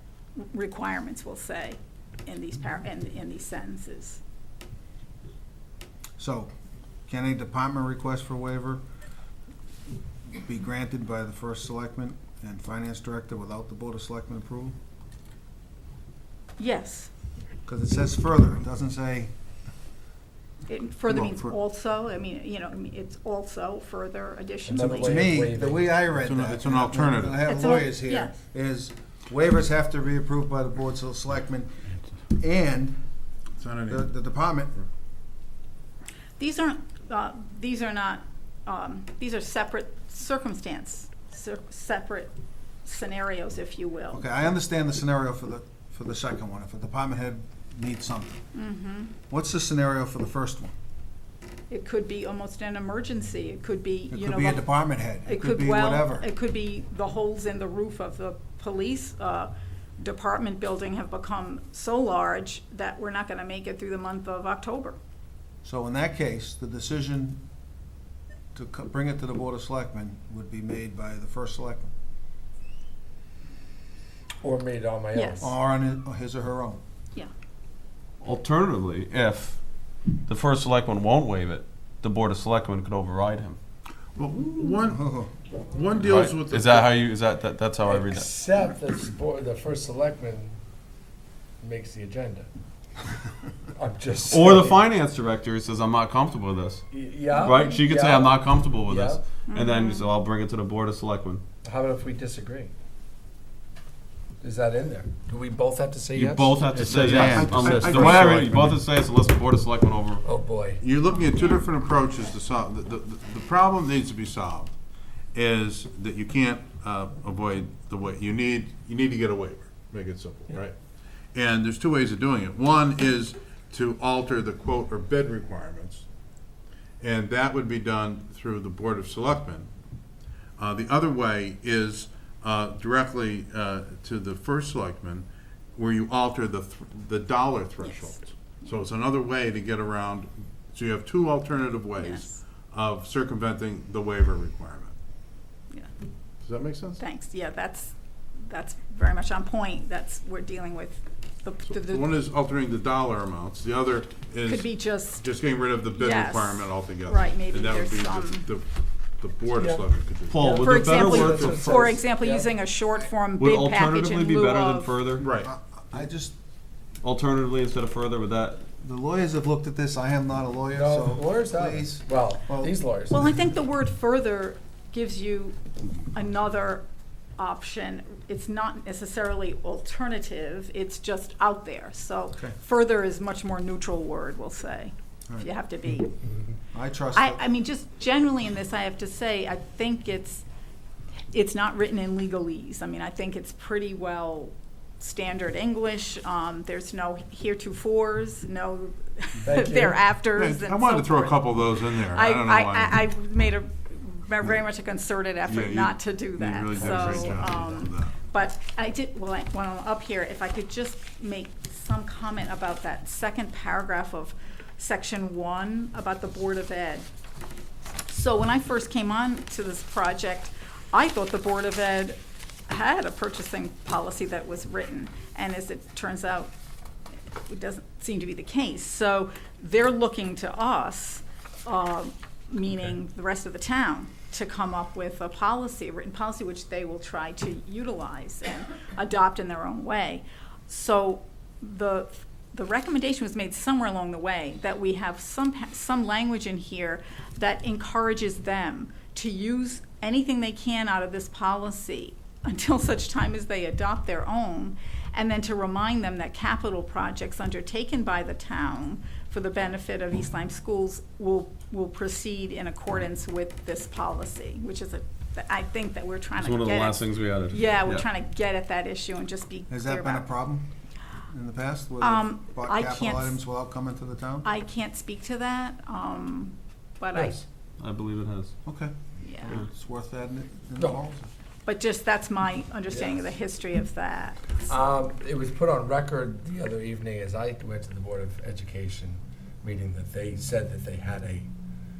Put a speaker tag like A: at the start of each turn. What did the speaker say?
A: requirements will say in these par, in, in these sentences.
B: So, can a department request for waiver be granted by the first selectman and finance director without the board of selectmen approval?
A: Yes,
B: Because it says further, it doesn't say,
A: it further
B: Well,
A: means
B: for-
A: also, I mean, you know, I mean, it's also further
C: Another
A: additionally.
B: to
C: way-
B: me, the way I read
D: It's an-
B: that.
D: it's an
B: and I-
D: alternative.
B: I have
A: It's a-
B: lawyers here, is waivers have to be approved by the board of selectmen and
D: It's not any,
B: the, the department,
A: These aren't, uh, these are not, um, these are separate circumstance, cer- separate scenarios, if you will.
B: okay, I understand the scenario for the, for the second one, if a department head needs something.
A: Mm-hmm.
B: What's the scenario for the first one?
A: It could be almost an emergency, it could be,
B: It
A: you know.
B: could be a
A: the-
B: department head, it could be
A: well-
B: whatever.
A: It could be the holes in the roof of the police uh, department building have become so large that we're not going to make it through the month of October.
B: So in that case, the decision to co- bring it to the Board of Selectmen would be made by the first selectman,
C: Or made on my own.
A: Yes.
B: or on his- or his or her own.
A: Yeah.
E: Alternatively, if the first selectman won't waive it, the board of selectmen could override him.
D: well, one,
C: Uh-huh.
B: Oh,
D: one deals
E: Right?
D: with. the-
E: Is that how you, is that, that- that's how Oh, I read that?
C: Except the board, the first selectman makes the agenda. I'm just.
E: Or the
C: saying.
E: finance director says, I'm not comfortable with this,
C: Y- Yeah.
E: right? She could say, I'm
C: yeah.
E: not comfortable with this.
C: Yeah.
E: And then, so I'll bring it to the board of selectmen.
C: How about if we disagree? Is that in there? Do we both have to say yes?
E: You both have to
D: It
E: say
D: says
E: yes.
D: and.
E: Um,
D: It
E: The
D: says
E: way
D: first
E: I read it, you
D: selectman.
E: both have to say yes unless the board of selectmen over.
C: Oh, boy.
D: You're looking at two different approaches to solve, the, the, the problem needs to be solved is that you can't, uh, avoid the way, you need, you need to get a waiver, make it simple, right? And there's two ways of doing it. One is to alter the quote or bid requirements, and that would be done through the Board of Selectmen. Uh, the other way is, uh, directly, uh, to the first selectman, where you alter the, th- the dollar thresholds. So it's another way to get around, so you have two alternative ways
A: Yes.
D: of circumventing the waiver requirement.
A: Yeah.
D: Does that make sense?
A: Thanks. Yeah, that's, that's very much on point. That's, we're dealing with, the-
D: So
A: the-
D: the one
A: the-
D: is altering the dollar amounts, the other
A: could be
D: is
A: just,
D: just getting rid of the bid
A: Yes.
D: requirement altogether.
A: Right, maybe there's
D: And that
A: some-
D: would be the- the, the Board of
C: Yeah.
D: Selectmen could do that.
E: Paul,
A: for
E: would a better
A: example,
E: word
C: that's what
E: for
C: it
E: fir-
A: for
C: says.
A: example,
C: Yeah.
A: using a short form
E: would
A: bid package
E: alternatively
A: in
E: be
A: lieu
E: better than
A: of.
E: further?
D: Right.
B: I just,
E: Alternatively instead of further, would that,
B: the lawyers have looked at this, I am not a lawyer,
C: No,
B: so
C: lawyers have.
B: please.
C: Well,
B: Well-
C: these lawyers.
A: Well, I think the word further gives you another option. It's not necessarily alternative, it's just out there. So
B: Okay.
A: further is much more neutral word, we'll say, if
B: Right.
A: you have to be.
D: Mm-hmm.
B: I trust
A: I,
B: it.
A: I mean, just generally in this, I have to say, I think it's, it's not written in legalese. I mean, I think it's pretty well standard English. Um, there's no heretofores, no
C: Thank you.
A: thereafters and so
D: I wanted to throw a
A: forth.
D: couple of those in there. I
A: I,
D: don't know
A: I, I,
D: why.
A: I made a, very much a concerted
D: Yeah,
A: effort
D: you-
A: not to do
D: You really
A: that,
D: did a great
A: so,
D: job of
A: um,
D: that.
A: but I did, well, I- when I'm up here, if I could just make some comment about that second paragraph of section one about the Board of Ed. So when I first came on to this project, I thought the Board of Ed had a purchasing policy that was written, and as it turns out, it doesn't seem to be the case. So they're looking to us, uh, meaning the rest of the town, to come up with a policy, a written policy, which they will try to utilize and adopt in their own way. So the, the recommendation was made somewhere along the way that we have some, pa- some language in here that encourages them to use anything they can out of this policy until such time as they adopt their own, and then to remind them that capital projects undertaken by the town for the benefit of East Lyme schools will, will proceed in accordance with this policy, which is a, I think that we're trying to
E: it's
A: get.
E: one of the
A: at-
E: last things we added.
A: Yeah, we're trying to get at that issue and just be clear
B: Has that been a
A: about-
B: problem in the past, where
A: Um,
B: they've
A: I
B: bought
A: can't
B: capital
A: s-
B: items without coming to the town?
A: I can't speak to that, um, but I,
C: Yes.
E: I believe it has.
B: Okay,
A: yeah.
B: it's worth adding it in the
C: No.
B: policy.
A: But just, that's my understanding of the
C: Yes.
A: history of that.
C: Um, it was put on record the other evening as I went to the Board of Education meeting that they said that they had a,